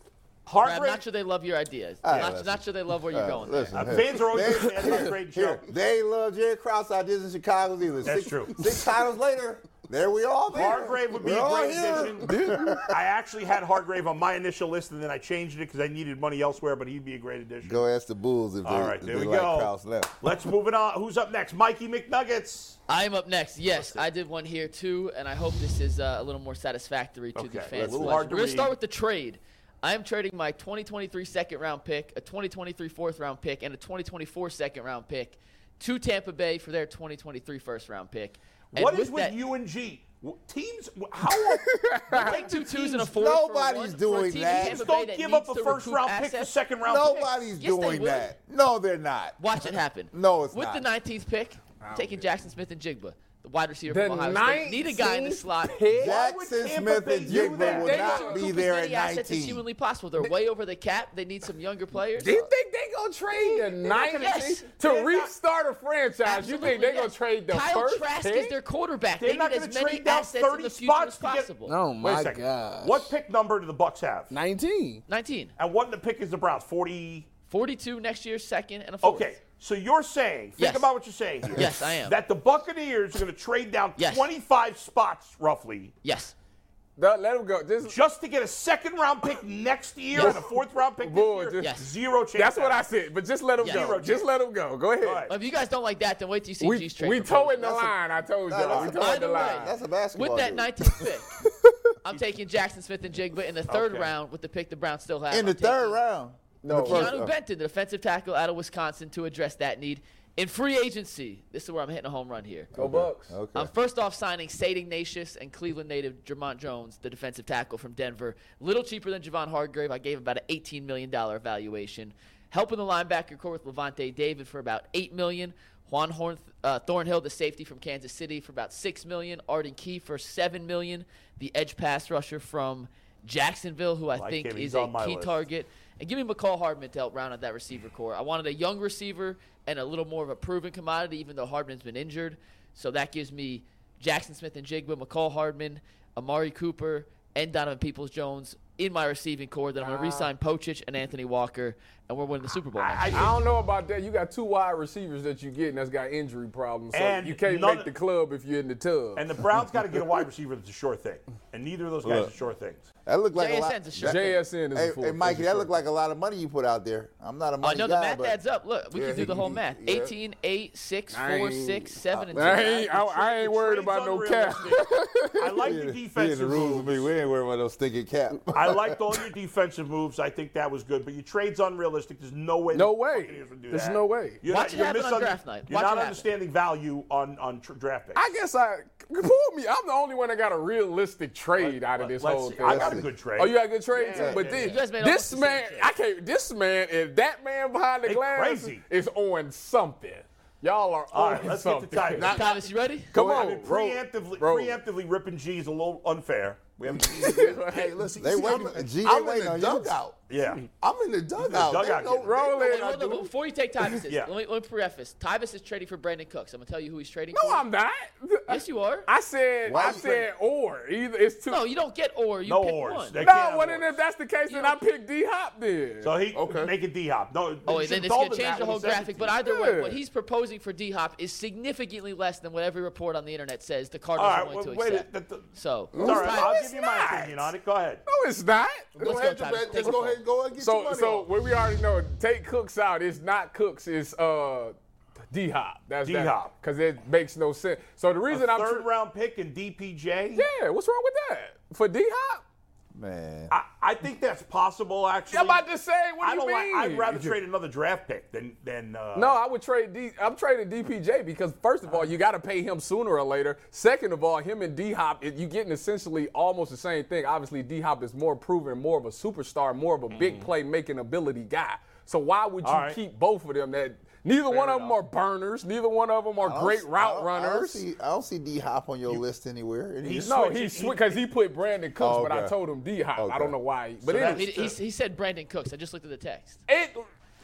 Heart I'm rate- not sure they love your ideas. not, listen. not sure they love where you're going. there. Listen, Uh, hey, fans are always they- fans are great show. here, they ain't love Jerry Krause ideas in Chicago either. That's six, true. Six titles later, there we all there. Hargrave would be We're a all great here. addition. I actually had Hargrave on my initial list, and then I changed it because I needed money elsewhere. But he'd be a great addition. Go ask the Bulls if they, All right, if there they we like go. Krause left. Let's move it on. Who's up next? Mikey McNuggets. I'm up next. Yes, I did one here too, and I hope this is uh, a little more satisfactory to Okay, the a fans. little We're hard to gonna start read. with the trade. I am trading my 2023 second round pick, a 2023 fourth round pick, and a 2024 second round pick to Tampa Bay for their 2023 first round pick. And what is with that- you and G? Wh- Teams? wh- How? are- Take two twos and a four. for nobody's one, for a doing team in that. Tampa Just Bay don't that give up needs a to first round recoup pick for assets. second round. Nobody's Yes, they doing would. that. No, they're not. Watch it happen. No, it's With not. the 19th pick, taking Jackson Smith and Jigba, the wide receiver The from Ohio State. Need a guy in the 19th slot. Jackson Tampa Smith Bay and do that? Jigba will They not should be recoup there as at many assets as 19. humanly possible. They're way over the cap. They need some younger players. Do you think they gonna trade the ninth yes. to restart a franchise? You think they yes. gonna trade the Kyle first Trask pick? is their quarterback. They're They not need going as to many trade down assets in 30 the future spots as to get. possible. Oh, Wait a my second. gosh. What pick number do the Bucks have? 19. 19. And what the pick is the Browns? Forty. 42 next year, second, and a fourth. Okay, so you're saying, think Yes. about what you're saying here. Yes, I am. That the Buccaneers are going to trade down Yes. 25 spots roughly Yes. Let let him go. Just just to get a second round pick next year Yes. and a fourth round pick Boy, this year. just- Yes. Zero chance. That's what I said. But just let him Yes. go. Just let him go. Go ahead. All right. If you guys don't like that, then wait till you see We G's trade. we proposal. towing the line. I told you. all We towing the Either way, line. That's a basketball With that dude. 19th pick, I'm taking Jackson Smith and Jigba in the third Okay. round with the pick the Browns still have. In I'm the third taking round. No, Keanu Benton, the defensive tackle out of Wisconsin, to address that need. In free agency, this is where I'm hitting a home run here. Go Bucks. Okay. I'm Um, first off signing Sadie Nacious and Cleveland native Jermont Jones, the defensive tackle from Denver. Little cheaper than Javon Hargrave. I gave him about an $18 million valuation. Helping the linebacker core with Levante David for about $8 million. Juan Horn, uh, Thornhill, the safety from Kansas City, for about $6 million. Arden Key for $7 million. The edge pass rusher from Jacksonville, who I Like think him. He's is a on my key list. target target. And give me McCall Hardman to help round out that receiver core. I wanted a young receiver and a little more of a proven commodity, even though Hardman's been injured. So that gives me Jackson Smith and Jigba, McCall Hardman, Amari Cooper, and Donovan Peoples Jones in my receiving core that I'm going to re-sign Pochich and Anthony Walker, and we're winning the Super Bowl next I year. don't know about that. You got two wide receivers that you getting that's got injury problems. So And you can't none- make the club if you're in the tub. And the Browns got to get a wide receiver that's a sure thing, and neither of those guys Look. are sure things. That looked like a lot. JSN's a shirt. JSN is Hey, a fool. hey, Mikey, That's that a looked like a lot of money you put out there. I'm not a I money know the guy, math but adds up. Look, we Yeah, can do the whole he- math. yeah. 18, 8, 6, 4, I ain't- 6, 7, and shirt. I 6. ain't, I, I ain't worried Trade's about no cap. unrealistic. I like the defensive the rules with me. moves. We ain't worried about no stinking cap. I liked all your defensive moves. I think that was good, but your trade's unrealistic. There's no way. the No way. Buccaneers would do There's that. no way. You're Watch it happen on misunder- draft night. You're Watch it not happen. understanding value on on tr- draft picks. I guess I pull me. I'm the only one that got a realistic trade out of this Let's whole see. thing. I got a good trade. Oh, you got a good trade Yeah, too. But yeah, then You guys made almost this the same man, trade. I can't. This man and that man behind the They glass crazy. is on something. Y'all are All on right, let's get to something. Titans. Thomas, you ready? Come I on, mean, bro. preemptively, Bro. preemptively ripping G is a little unfair. We haven't seen Hey, listen, They see, waiting- I'm, G, they I'm in waiting the on you. dugout. yeah. Hmm. I'm in the dugout. They dugout know- getting- Roll they know it. what I Hold on, do. before you take Tyvus, Yeah. let, me, let me preface. Tyvus is trading for Brandon Cooks. I'm going to tell you who he's trading No, for. I'm not. Yes, you are. I said. Why I you said or either it's two. no, you don't get or. You No pick ors. one. They- No, can't well have then if that's the case, then I pick D Hop then. So he Okay. make it D hop. No, Oh, and then should it's going to Dalton change have the whole when he sends graphic. it But to you. either way, Yeah. what he's proposing for D Hop is significantly less than what every report on the internet says the all Cardinals are right, willing well, to wait. accept. that- that- so, it's all right, Ty- I'll it's give you my not. opinion on it. Go ahead. no, it's not. Go Let's ahead, go, Tyler. Jabez. Take Let's go the ahead and go ahead and get your So money so off. what we already know, take Cooks out. It's not Cooks. It's uh D Hop. That's D-Hop. Because it makes no sense. So the reason I'm Third round pick and DPJ. yeah, what's wrong with that for D Hop? Man. I, I think that's possible. Actually, I'm about to say what I do don't you like. mean? I'd rather trade another draft pick than than. Uh, No, I would trade D. I'm trading DPJ because first of all, you got to pay him sooner or later. Second of all, him and D Hop, you getting essentially almost the same thing. Obviously, D Hop is more proven, more of a superstar, more of a big play making ability guy. So why would you All right. keep both of them? That neither one of them are burners. Neither one of them I are don't great s- I route don't- I don't runners. see, I don't see D Hop on your list anywhere. Any- He's- no, Switch he it. He- because he, put Brandon Cooks, but I Okay. told him D Hop. I Okay. don't know why. But that's- he, it, he, he said Brandon Cooks. I just looked at the text. it,